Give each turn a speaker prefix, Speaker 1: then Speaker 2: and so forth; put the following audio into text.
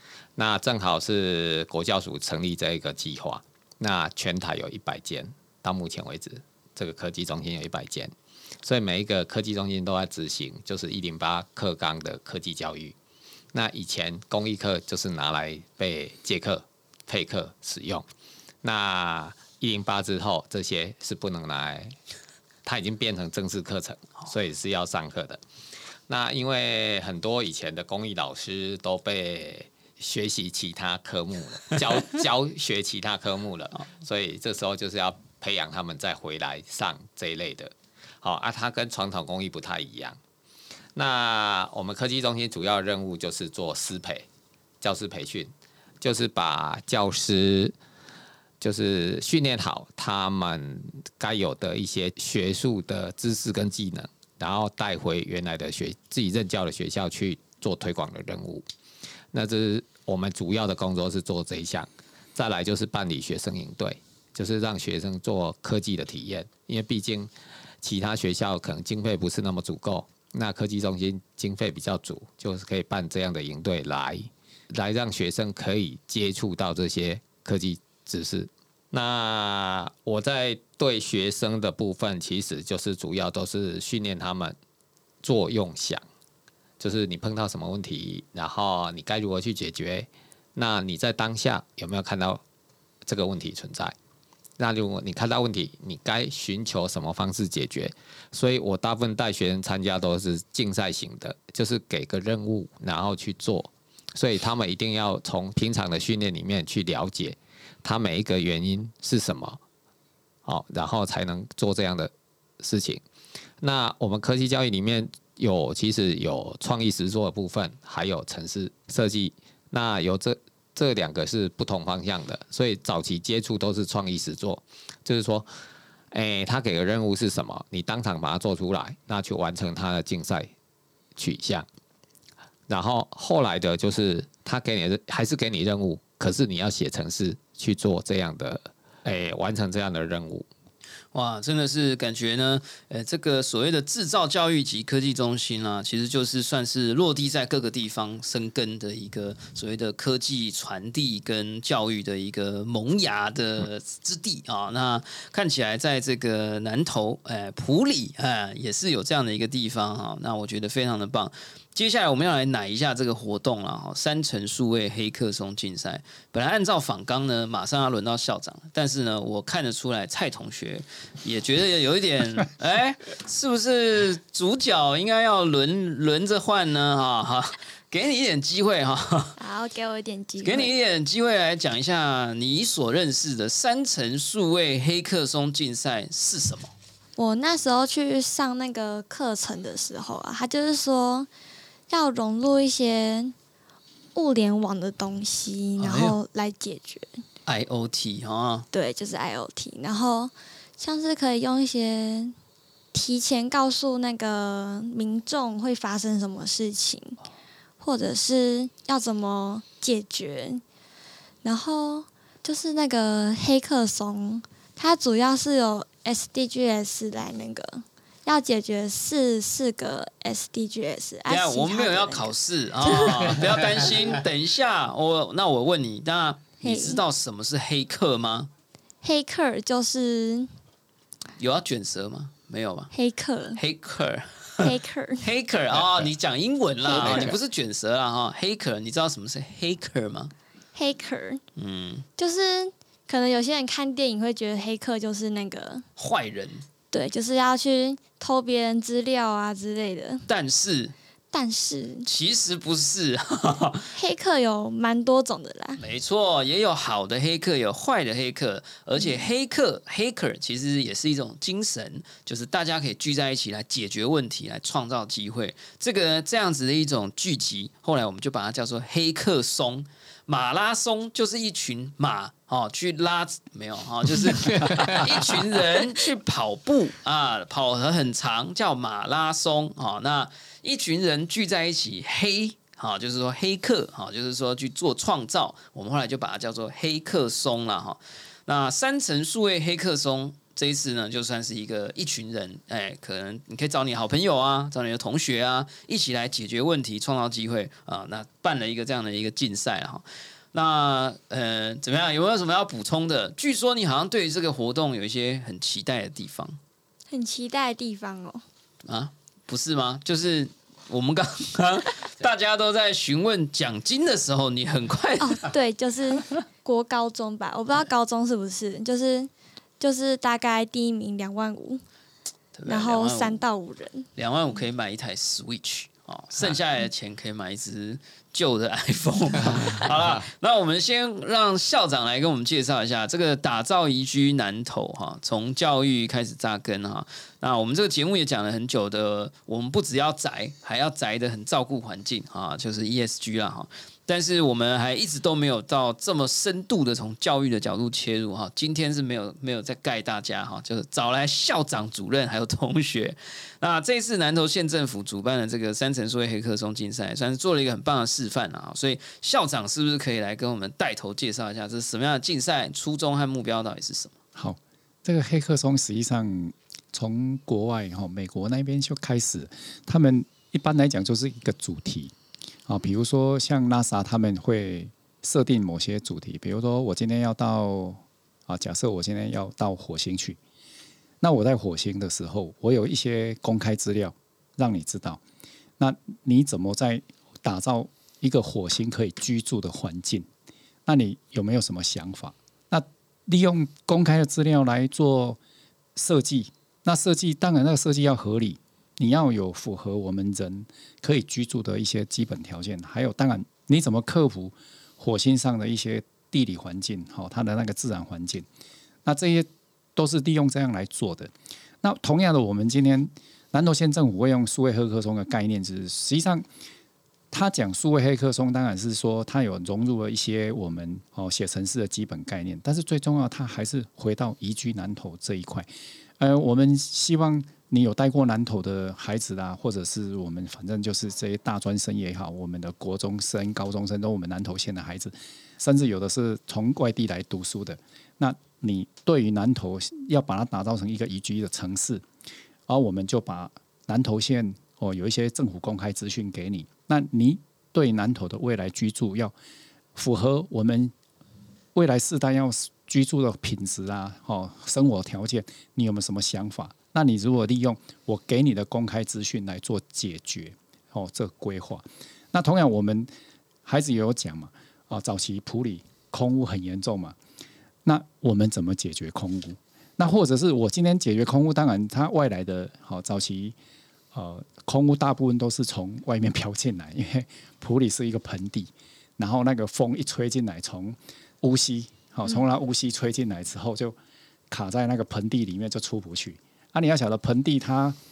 Speaker 1: 那正好是国教署成立这一个计划，那全台有一百间，到目前为止，这个科技中心有一百间，所以每一个科技中心都在执行，就是一零八课纲的科技教育。那以前公益课就是拿来被借课、配课使用，那。一零八之后，这些是不能来，它已经变成正式课程，所以是要上课的。那因为很多以前的公益老师都被学习其他科目了，教教学其他科目了，所以这时候就是要培养他们再回来上这一类的。好啊，它跟传统工艺不太一样。那我们科技中心主要任务就是做师培、教师培训，就是把教师。就是训练好他们该有的一些学术的知识跟技能，然后带回原来的学自己任教的学校去做推广的任务。那这是我们主要的工作是做这一项。再来就是办理学生营队，就是让学生做科技的体验，因为毕竟其他学校可能经费不是那么足够，那科技中心经费比较足，就是可以办这样的营队来，来让学生可以接触到这些科技只是。那我在对学生的部分，其实就是主要都是训练他们作用想，就是你碰到什么问题，然后你该如何去解决。那你在当下有没有看到这个问题存在？那如果你看到问题，你该寻求什么方式解决？所以我大部分带学生参加都是竞赛型的，就是给个任务，然后去做。所以他们一定要从平常的训练里面去了解它每一个原因是什么，好，然后才能做这样的事情。那我们科技教育里面有其实有创意实作的部分，还有城市设计。那有这这两个是不同方向的，所以早期接触都是创意实作，就是说，哎，他给的任务是什么，你当场把它做出来，那去完成他的竞赛取向。然后后来的就是他给你还是给你任务，可是你要写程式去做这样的，哎，完成这样的任务。
Speaker 2: 哇，真的是感觉呢，呃，这个所谓的制造教育及科技中心啊，其实就是算是落地在各个地方生根的一个所谓的科技传递跟教育的一个萌芽的之地啊。那看起来在这个南投，哎，普里，哎，也是有这样的一个地方啊。那我觉得非常的棒。接下来我们要来奶一下这个活动了哈，三层数位黑客松竞赛。本来按照访纲呢，马上要轮到校长，但是呢，我看得出来蔡同学也觉得有一点，哎，是不是主角应该要轮轮着换呢？哈，哈，给你一点机会哈。
Speaker 3: 好，给我一点机会，
Speaker 2: 给你一点机会来讲一下你所认识的三层数位黑客松竞赛是什么？
Speaker 3: 我那时候去上那个课程的时候啊，他就是说。要融入一些物联网的东西，然后来解决
Speaker 2: IOT 啊，
Speaker 3: 对，就是 IOT。然后像是可以用一些提前告诉那个民众会发生什么事情，或者是要怎么解决。然后就是那个黑客松，它主要是有 SDGs 来那个。要解决四四个 SDGs。
Speaker 2: 对啊，我们没有要考试啊，不要担心。等一下，我那我问你，那你知道什么是黑客吗？
Speaker 3: 黑客就是
Speaker 2: 有要卷舌吗？没有吧？
Speaker 3: 黑客，
Speaker 2: 黑客，
Speaker 3: 黑客，
Speaker 2: 黑客啊！你讲英文啦，你不是卷舌啦哈？黑客，你知道什么是黑客吗？
Speaker 3: 黑客，嗯，就是可能有些人看电影会觉得黑客就是那个
Speaker 2: 坏人。
Speaker 3: 对，就是要去偷别人资料啊之类的。
Speaker 2: 但是，
Speaker 3: 但是
Speaker 2: 其实不是，
Speaker 3: 黑客有蛮多种的啦。
Speaker 2: 没错，也有好的黑客，有坏的黑客。而且，黑客 （hacker） 其实也是一种精神，就是大家可以聚在一起来解决问题，来创造机会。这个这样子的一种聚集，后来我们就把它叫做黑客松。马拉松就是一群马哦去拉没有哈，就是 一群人去跑步啊，跑得很长叫马拉松哦。那一群人聚在一起黑哈，就是说黑客哈，就是说去做创造。我们后来就把它叫做黑客松了哈。那三层数位黑客松。这一次呢，就算是一个一群人，哎，可能你可以找你好朋友啊，找你的同学啊，一起来解决问题，创造机会啊。那办了一个这样的一个竞赛哈。那呃，怎么样？有没有什么要补充的？据说你好像对这个活动有一些很期待的地方，
Speaker 3: 很期待的地方哦。
Speaker 2: 啊，不是吗？就是我们刚刚 大家都在询问奖金的时候，你很快
Speaker 3: 哦，对，就是国高中吧，我不知道高中是不是，就是。就是大概第一名两万五，然后三到五人，
Speaker 2: 两万五可以买一台 Switch 哦，剩下来的钱可以买一只旧的 iPhone。好了，那我们先让校长来跟我们介绍一下这个打造宜居南投哈，从教育开始扎根哈。那我们这个节目也讲了很久的，我们不只要宅，还要宅的很照顾环境啊，就是 ESG 啦哈。但是我们还一直都没有到这么深度的从教育的角度切入哈。今天是没有没有在盖大家哈，就是找来校长、主任还有同学。那这次南投县政府主办的这个三层数位黑客松竞赛，算是做了一个很棒的示范啊。所以校长是不是可以来跟我们带头介绍一下，这是什么样的竞赛？初衷和目标到底是什么？
Speaker 4: 好，这个黑客松实际上从国外哈美国那边就开始，他们一般来讲就是一个主题。啊，比如说像 NASA 他们会设定某些主题，比如说我今天要到啊，假设我今天要到火星去，那我在火星的时候，我有一些公开资料让你知道，那你怎么在打造一个火星可以居住的环境？那你有没有什么想法？那利用公开的资料来做设计，那设计当然那个设计要合理。你要有符合我们人可以居住的一些基本条件，还有当然你怎么克服火星上的一些地理环境，好它的那个自然环境，那这些都是利用这样来做的。那同样的，我们今天南投县政府会用数位黑客松的概念，就是实际上他讲数位黑客松，当然是说他有融入了一些我们哦写程式的基本概念，但是最重要，他还是回到宜居南投这一块。呃，我们希望。你有带过南投的孩子啦，或者是我们反正就是这些大专生也好，我们的国中生、高中生都我们南投县的孩子，甚至有的是从外地来读书的。那你对于南投要把它打造成一个宜居的城市，而我们就把南投县哦有一些政府公开资讯给你。那你对南投的未来居住要符合我们未来世代要居住的品质啊，哦生活条件，你有没有什么想法？那你如果利用我给你的公开资讯来做解决，哦，这规划，那同样我们孩子也有讲嘛，啊，早期普里空屋很严重嘛，那我们怎么解决空屋？那或者是我今天解决空屋，当然它外来的，好早期，呃，空屋大部分都是从外面 飘进来，因为普里是一个盆地，然后那个风一吹进来，从乌溪，好，从那乌溪吹进来之后，就卡在那个盆地里面，就出不去。啊，你要晓得盆地它